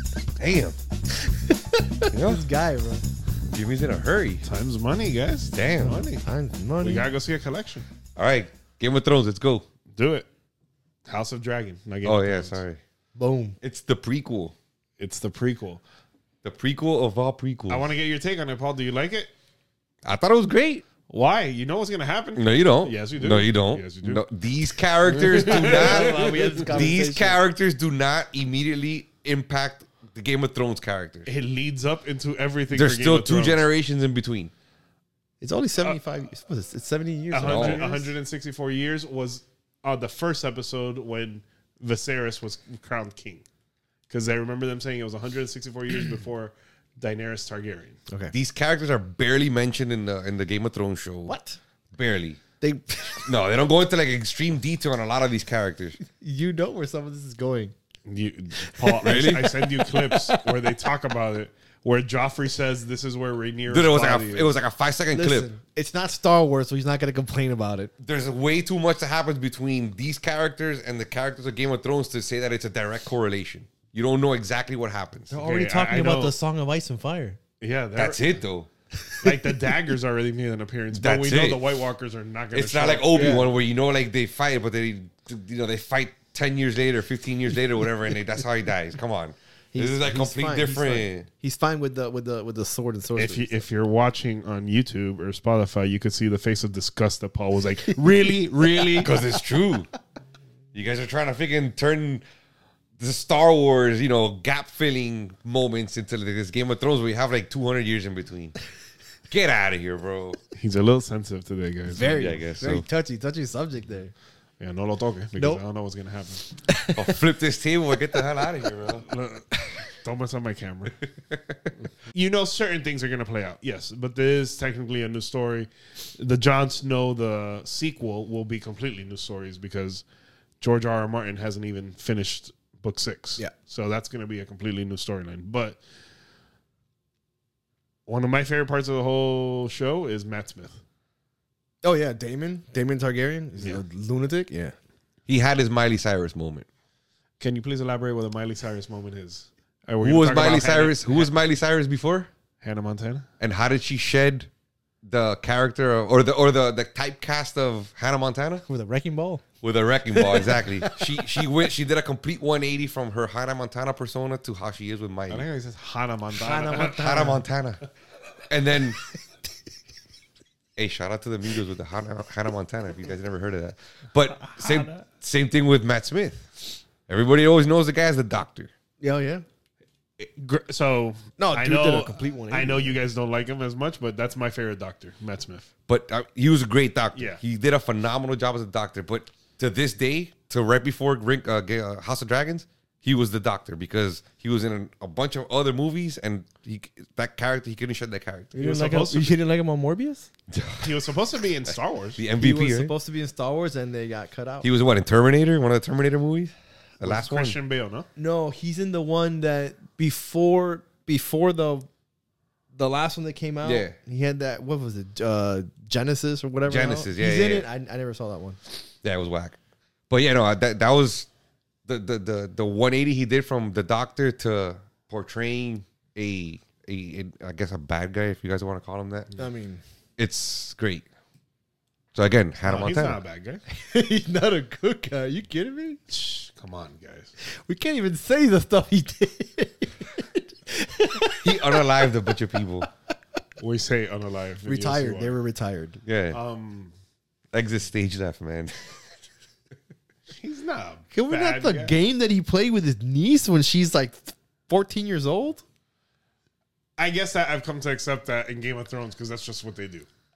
Damn. you know, This guy, bro. Jimmy's in a hurry. Time's money, guys. Damn. Money. Time's We money. gotta go see a collection. All right. Game of Thrones. Let's go. Do it. House of Dragon. not Game oh, of yeah. Thrones. Sorry. Boom. It's the prequel. It's the prequel. The prequel of all prequels. I want to get your take on it, Paul. Do you like it? I thought it was great. Why? You know what's gonna happen? No, you don't. Yes, you do. No, you don't. Yes, you do. No, these characters do not. we had this these conversation. characters do not immediately impact the Game of Thrones characters. It leads up into everything. There's for Game still of two Thrones. generations in between. It's only 75. years- what is it? It's 70 years. old. 100, Oh. 164 years was uh, the first episode when Viserys was crowned king. Because I remember them saying it was 164 years before Daenerys Targaryen. Okay. These characters are barely mentioned in the in the Game of Thrones show. What? Barely. They, No, they don't go into like extreme detail on a lot of these characters. you know where some of this is going. You, Paul, I- I, send you clips where they talk about it, where Joffrey says this is where Rhaenyra's Dude, it was like body a, is." it was like a five second clip. Listen, it's not Star Wars, so he's not going to complain about it. There's way too much that happens between these characters and the characters of Game of Thrones to say that it's a direct correlation. You don't know exactly what happens. They're already I- talking I about know. the Song of Ice and Fire. yeah, they're- That's it though. Like the daggers already made an appearance, but we That's know it. the White Walkers are not going to. It's not like Obi Wan where you know like they fight, but they you know they fight ten years later, fifteen years later, whatever, and they, that's how he dies. Come on, this is like he's complete fine, he's different. fine. He's fine with the with the with the sword and sorcery. If you if you're watching on YouTube or Spotify, you could see the face of disgust that Paul was like, "Really, really." Because it's true. you guys are trying to freaking turn the Star Wars, you know, gap filling moments into like this Game of Thrones where you have like 200 years in between. Get out of here, bro. He's a little sensitive today, guys. very, Yeah, I guess very so. touchy, touchy subject there. Yeah, no lo toque because Nope. I don't know what's gonna happen. I'll Oh, flip this table and get the hell out of here, bro. Don't mess up my camera. you know, certain things are gonna play out. Yes, but there is technically a new story. The Jon Snow, the sequel, will be completely new stories because George R. R. Martin hasn't even finished book six. Yeah. so that's gonna be a completely new storyline. But one of my favorite parts of the whole show is Matt Smith. Oh yeah, Damon, Damon Targaryen, is Yeah. a lunatic. Yeah, He had his Miley Cyrus moment. Can you please elaborate what a Miley Cyrus moment is? Are we Who Uh, gonna was talk about Miley Hannah- Cyrus? Who was Miley Cyrus before? Hannah Montana? And how did she shed the character of, or the or the, the typecast of Hannah Montana? with a wrecking ball. With a wrecking ball, exactly. she she went. She did a complete 180 from her Hannah Montana persona to how she is with I Miley. think it says Hannah Montana. Hannah Montana. Hannah Montana, and then. Hey, shout out to the Migos with the Hannah, Hannah Montana. If you guys never heard of that, but same same thing with Matt Smith. Everybody always knows the guy as the doctor. Yeah, oh, yeah. Gr- so No, I dude did know, a complete 180. I know you guys don't like him as much, but that's my favorite doctor, Matt Smith. but uh, he was a great doctor. Yeah. He did a phenomenal job as a doctor. But to this day, to right before Ring- uh, Ga- uh, House of Dragons, he was the doctor because he was in a, a bunch of other movies and he that character he couldn't shed that character. You was didn't, like him, supposed to you didn't like him on Morbius. He was supposed to be in Star Wars. The He MVP. was right? supposed to be in Star Wars, and they got cut out. he was what in Terminator, one of the Terminator movies, the last Christian Bale, no? no, he's in the one that before before the the last one that came out. Yeah. he had that. What was it? Uh, Genesis or whatever. the hell. Genesis, yeah, he's yeah, in yeah. it. I, I never saw that one. one. Yeah, it was whack. But yeah, no, that that was the the the the 180 he did from the doctor to portraying a a, a I guess a bad guy if you guys want to call him that. I mean, It's great. So again, Hannah No, he's Montana. not a bad guy. he's not a good guy. you kidding me? Shh, Come on, guys. We can't even say the stuff he did. he unalived a bunch of people. We say unalive. and retired. yes, They you were retired. Yeah, are. Um, exit stage left, man. he's not. a Can we not bad the guy. game that he played with his niece when she's like 14 years old? I guess that I've come to accept that in Game of Thrones because that's just what they do.